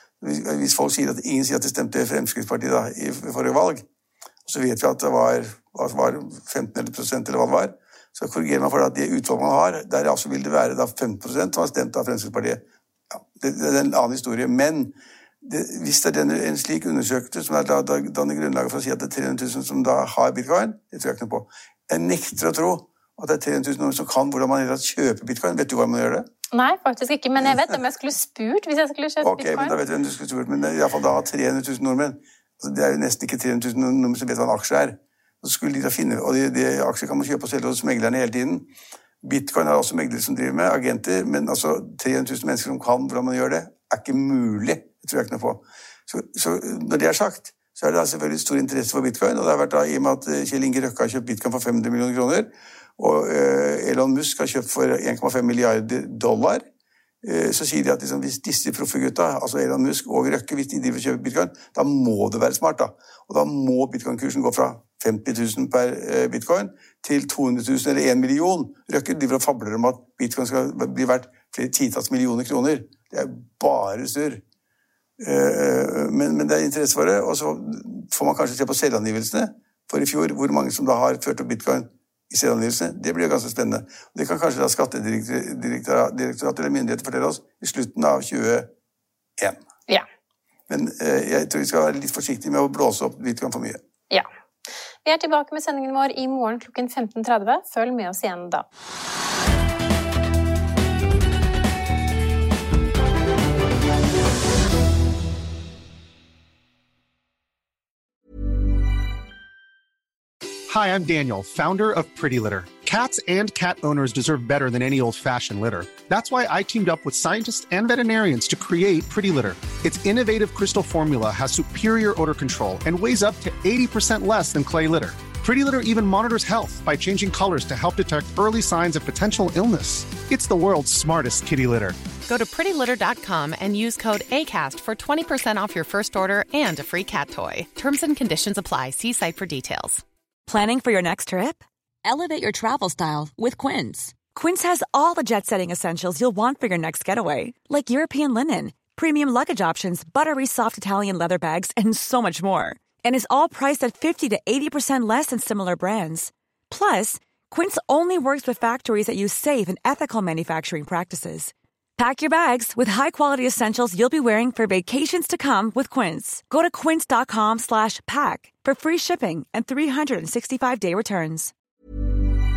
Hvis, folk sier at ingen sier at de stemte Fremskrittspartiet da, i forrige valg, så vet vi at det var, var 15 eller hva det var, så korrigerer man for det at det utvalget man har, der altså vil det være da 15 som har stemt av Fremskrittspartiet. Ja, det, det er en annen historie. Men det, hvis det er en slik undersøkelse som er da, da, danner grunnlaget for å si at det er 300 000 som da har bitcoin, det tror jeg ikke noe på. Jeg nekter å tro at det er 300 000 som kan hvordan man kjøper bitcoin. Vet du hvordan man gjør det? Nei, faktisk ikke, men jeg vet om jeg skulle spurt hvis jeg skulle kjøpt bitcoin. Ok, men da vet du hvem du skulle spurt, men iallfall da 300 000 nordmenn. Altså, det er jo nesten ikke 300 000 nordmenn som vet hva en aksje er. Så skulle de da finne, og de, de Aksjer kan man kjøpe og selge hos meglerne hele tiden. Bitcoin er også meglere som driver med, agenter, men altså 300 000 mennesker som kan hvordan man gjør det, er ikke mulig. Det tror jeg ikke noe på. Så, så når det er sagt, så er det da selvfølgelig stor interesse for bitcoin. Og det har vært da i og med at eh, Kjell Inge Røkke har kjøpt bitcoin for 500 millioner kroner, og eh, Elon Musk har kjøpt for 1,5 milliarder dollar, eh, så sier de at liksom, hvis disse proffe gutta, altså Elon Musk og Røkke, hvis de driver og kjøper bitcoin, da må det være smart. da. Og da må bitcoin-kursen gå fra 50 000 per eh, bitcoin til 200 000 eller 1 million. Røkke driver og fabler om at bitcoin skal bli verdt flere titalls millioner kroner. Det er bare surr. Men, men det er interesse for det, og så får man kanskje se på selvangivelsene for i fjor, hvor mange som da har ført opp bitcoin i selvangivelsene. Det blir ganske spennende. Det kan kanskje da Skattedirektoratet eller myndigheter fortelle oss i slutten av 2021. Ja. Men eh, jeg tror vi skal være litt forsiktige med å blåse opp bitcoin for mye. ja. Vi er tilbake med sendingen vår i morgen klokken 15.30. Følg med oss igjen da. Hi, I'm Daniel, founder of Pretty Litter. Cats and cat owners deserve better than any old fashioned litter. That's why I teamed up with scientists and veterinarians to create Pretty Litter. Its innovative crystal formula has superior odor control and weighs up to 80% less than clay litter. Pretty Litter even monitors health by changing colors to help detect early signs of potential illness. It's the world's smartest kitty litter. Go to prettylitter.com and use code ACAST for 20% off your first order and a free cat toy. Terms and conditions apply. See site for details. Planning for your next trip? Elevate your travel style with Quince. Quince has all the jet setting essentials you'll want for your next getaway, like European linen, premium luggage options, buttery soft Italian leather bags, and so much more. And is all priced at 50 to 80% less than similar brands. Plus, Quince only works with factories that use safe and ethical manufacturing practices. Pack your bags with high-quality essentials you'll be wearing for vacations to come with Quince. Go to quince.com slash pack for free shipping and 365-day returns.